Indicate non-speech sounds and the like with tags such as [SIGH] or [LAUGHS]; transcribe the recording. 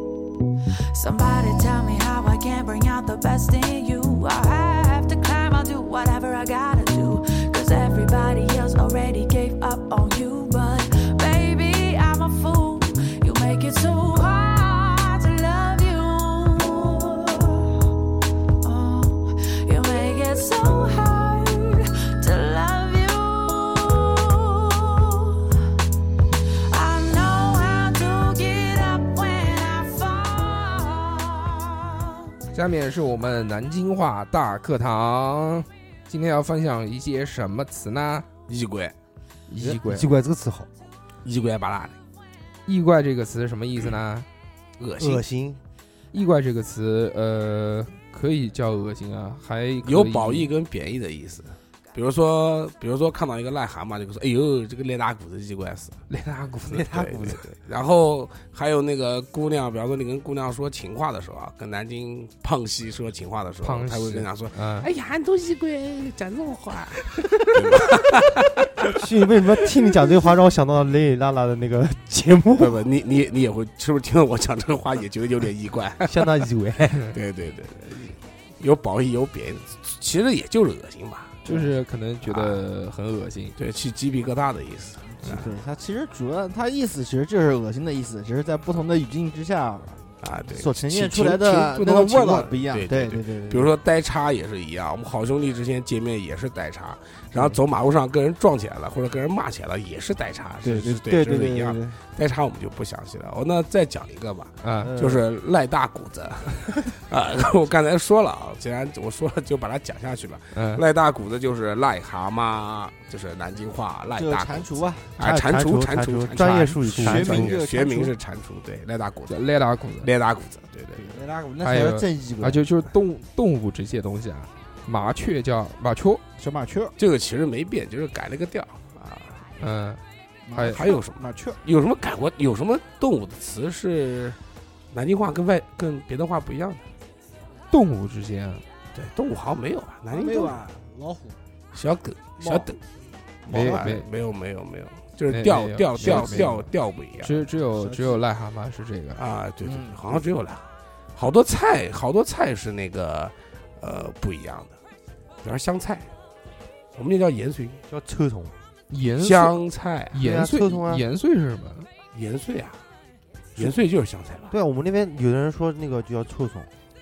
Somebody tell me how I can bring out the best in you. I have to climb, I'll do whatever I gotta do. Cause everybody else already gave up on you. But baby, I'm a fool. You make it so hard to love you. Oh, you make it so hard to love you. I know how to get up when I fall. 下面是我们南京话大课堂，今天要分享一些什么词呢？衣柜，衣怪，奇怪这个词好，衣柜巴拉的，易怪这个词是什么意思呢？恶心恶，心， [LAUGHS] 易怪这个词，呃，可以叫恶心啊，还可以有褒义跟贬义的意思。比如说，比如说看到一个癞蛤蟆，就说：“哎呦，这个癞大骨头鸡怪死。”雷达骨 [LAUGHS] 对对对然后还有那个姑娘，比方说你跟姑娘说情话的时候啊，跟南京胖西说情话的时候胖，西他会跟她说嗯，：“哎呀，你都是鬼，讲这种话。去，为什么听你讲这个话让我想到了雷里拉拉的那个节”目 [LAUGHS] [LAUGHS] 不？不，你你你也会，是不是听了我讲这个话也觉得有点意 [LAUGHS] 怪？相当以为，对对对，有褒义有贬义，其实也就是恶心吧，就是可能觉得很恶心。对起鸡皮疙瘩的意思。对，它其实主要它意思其实就是恶心的意思，只是在不同的语境之下啊，对，所呈情现出情来的情不那个同的情味道况不一样。对对对。对，比如说呆叉也是一样，我们好兄弟之间见面也是呆叉，然后走马路上跟人撞起来了或者跟人骂起来了也是呆叉，对是对是对对对一对嗯样。啊对，呆叉我们就不详细了。我那再讲一个吧，啊，呃就是赖大骨子 [LAUGHS] 啊， [LAUGHS] 我刚才说了啊，既然我说了就把它讲下去吧。嗯，赖大骨子就是癞蛤蟆，就是南京话赖就是大蟾骨子蜍啊，啊，蟾蟾蜍蟾蟾蜍蜍蟾蜍，专业术语学蟾蜍名是就是学蟾名蜍是蟾蜍，对，赖大骨子，雷达骨子赖大骨子，对对。对那个那还才有是正义鬼啊，，就就是动动物这些东西啊，麻雀叫麻雀，小马雀，这个其实没变，就是改了个调啊。嗯，还还有什么？马雀，有什么改过？有什么动物的词是南京话跟外跟别的话不一样的？动物之间啊对，动物好像没有啊，南京没动有物啊，老虎，小狗、猫小狗，没猫啊没没有没有没有，就是没调没有调没调有没调有调不一样只只有蛇只有癞蛤蟆是这个啊，对对，对嗯好像只有俩，好多菜好多菜是那个呃不一样的，比方香菜，我们也叫盐水，叫臭虫，盐碎香菜盐碎对啊臭虫啊盐碎是什么？盐碎啊，盐碎就是香菜吧？对啊，我们那边有的人说那个就叫臭虫，